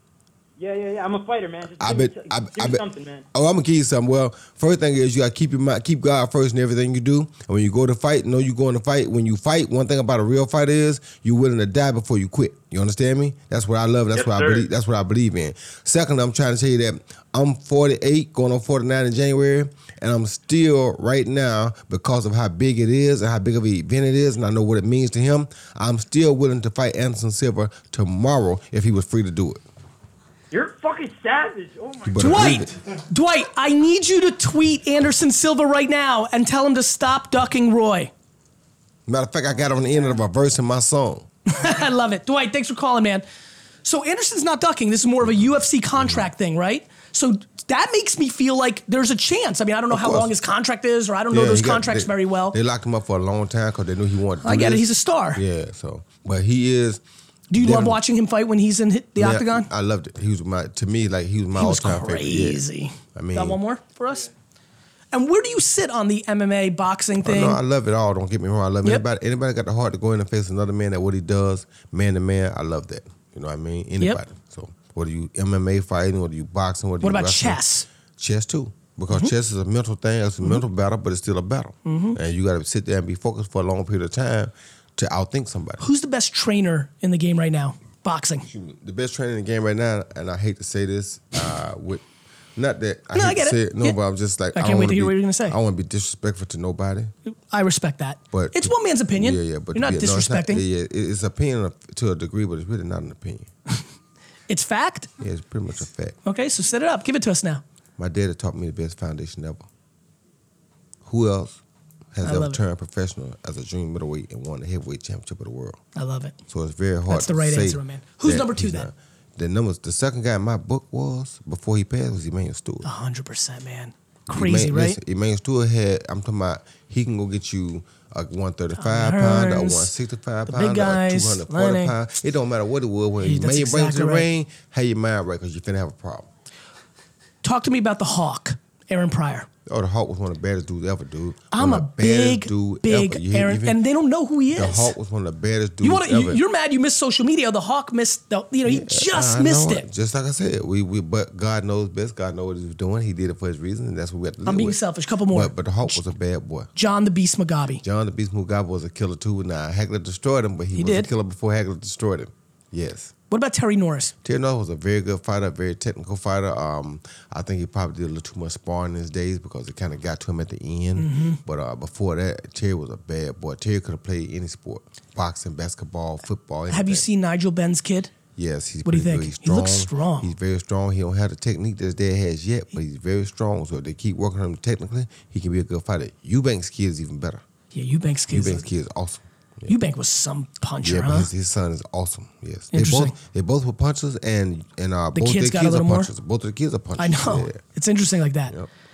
Yeah, yeah, yeah. I'm a fighter, man. Just I give me bet. so- I, give I me bet. something, man. Oh, I'm gonna give you something. Well, first thing is you gotta keep your mind, keep God first in everything you do. And when you go to fight, know you're going to fight. When you fight, one thing about a real fighter is you're willing to die before you quit. You understand me? That's what I love. That's Yes, what I sir. believe. That's what I believe in. Second, I'm trying to tell you that I'm 48, going on 49 in January, and I'm still right now because of how big it is and how big of an event it is, and I know what it means to him. I'm still willing to fight Anderson Silva tomorrow if he was free to do it. You're fucking savage. Oh my. You better believe Dwight, it. Dwight, I need you to tweet Anderson Silva right now and tell him to stop ducking Roy. Matter of fact, I got it on the end of a verse in my song. I love it. Dwight, thanks for calling, man. So Anderson's not ducking. This is more of a UFC contract thing, right? So that makes me feel like there's a chance. I mean, I don't know Of how course. long his contract is, or I don't know Yeah, those he got- contracts they- very well. They locked him up for a long time because they knew he wanted. To I do get it. this. He's a star. Yeah. So, but he is. Do you love definitely- watching him fight when he's in hit- the Yeah, octagon? I loved it. He was my to me like he was my He all was time favorite. Yeah. crazy. I mean- got one more for us. And where do you sit on the MMA boxing Oh, thing? No, I love it all. Don't get me wrong. I love Yep. anybody. Anybody got the heart to go in and face another man at what he does, man to man. I love that. You know what I mean? Anybody. So whether you MMA fighting, whether you boxing, whether what you about wrestling, chess? Mm-hmm. Chess too. Because chess is a mental thing, it's a mental battle, but it's still a battle. And you gotta sit there and be focused for a long period of time to outthink somebody. Who's the best trainer in the game right now? Boxing. the best trainer in the game right now, and I hate to say this, uh, with not that I No, I hate to get it. say it, no, Yeah. but I'm just like I can't don't wait wanna to hear be- what you're gonna say. I want to be disrespectful to nobody, I respect that. but it's one man's opinion. Yeah, yeah, but you're not yeah, no, it's disrespecting. yeah, yeah, it- it's opinion of- to a degree, but it's really not an opinion. It's fact. Yeah, it's pretty much a fact. Okay, so set it up. Give it to us now. My daddy taught me the best foundation ever. Who else has I ever love it. turned professional as a junior middleweight and won the heavyweight championship of the world? I love it. So it's very hard. That's the to right say answer, my man. Who's that number two he's then? not. The numbers. The second guy in my book was before he passed was Emmanuel Stewart. A hundred percent, man. Crazy, Ema- right? Listen, Emmanuel Stewart had. I'm talking about. He can go get you a 135 Tom pounder, a Hearns, 165 the big pounder, guys, a 240 Lenny. pounder. It don't matter what it was when Yeah, you that's made your brains to exactly the right. ring. Have your mind right because you finna have a problem. Talk to me about the Hawk, Aaron Pryor. Oh, the Hawk was one of the baddest dudes ever, dude. I'm One a of the baddest big, dude big ever. You hear- Aaron, even- and they don't know who he is. the Hawk was one of the baddest dudes you want ever. to? You're mad you missed social media. The Hawk missed. The, you know, he just I missed know it. Just like I said, we, we but God knows best. God knows what He was doing. He did it for His reason, and that's what we have to. I'm live being with. selfish. Couple more. But, but the Hulk was a bad boy. John the Beast Mugabe. John the Beast Mugabe was a killer too. Now Hagler destroyed him, but he, He was did. a killer before Hagler destroyed him. Yes. What about Terry Norris? Terry Norris was a very good fighter, a very technical fighter. Um, I think he probably did a little too much sparring in his days because it kind of got to him at the end. Mm-hmm. But uh, before that, Terry was a bad boy. Terry could have played any sport: boxing, basketball, football. Anything. Have you seen Nigel Ben's kid? Yes, he's What do you pretty think? good. He's He looks strong. He's very strong. He don't have the technique that Dad has yet, but he's very strong. So if they keep working on him technically, he can be a good fighter. Eubanks kid is even better. Yeah, Eubanks kid. Eubanks kid is awesome. Yeah, Eubank was some puncher, yeah huh? but his, his son is awesome. Yes, they Interesting. both they both were punchers, and and uh, The both kid's their kids got a are little more? punchers. Both of the kids are punchers. I know. Yeah. It's interesting like that. Yep.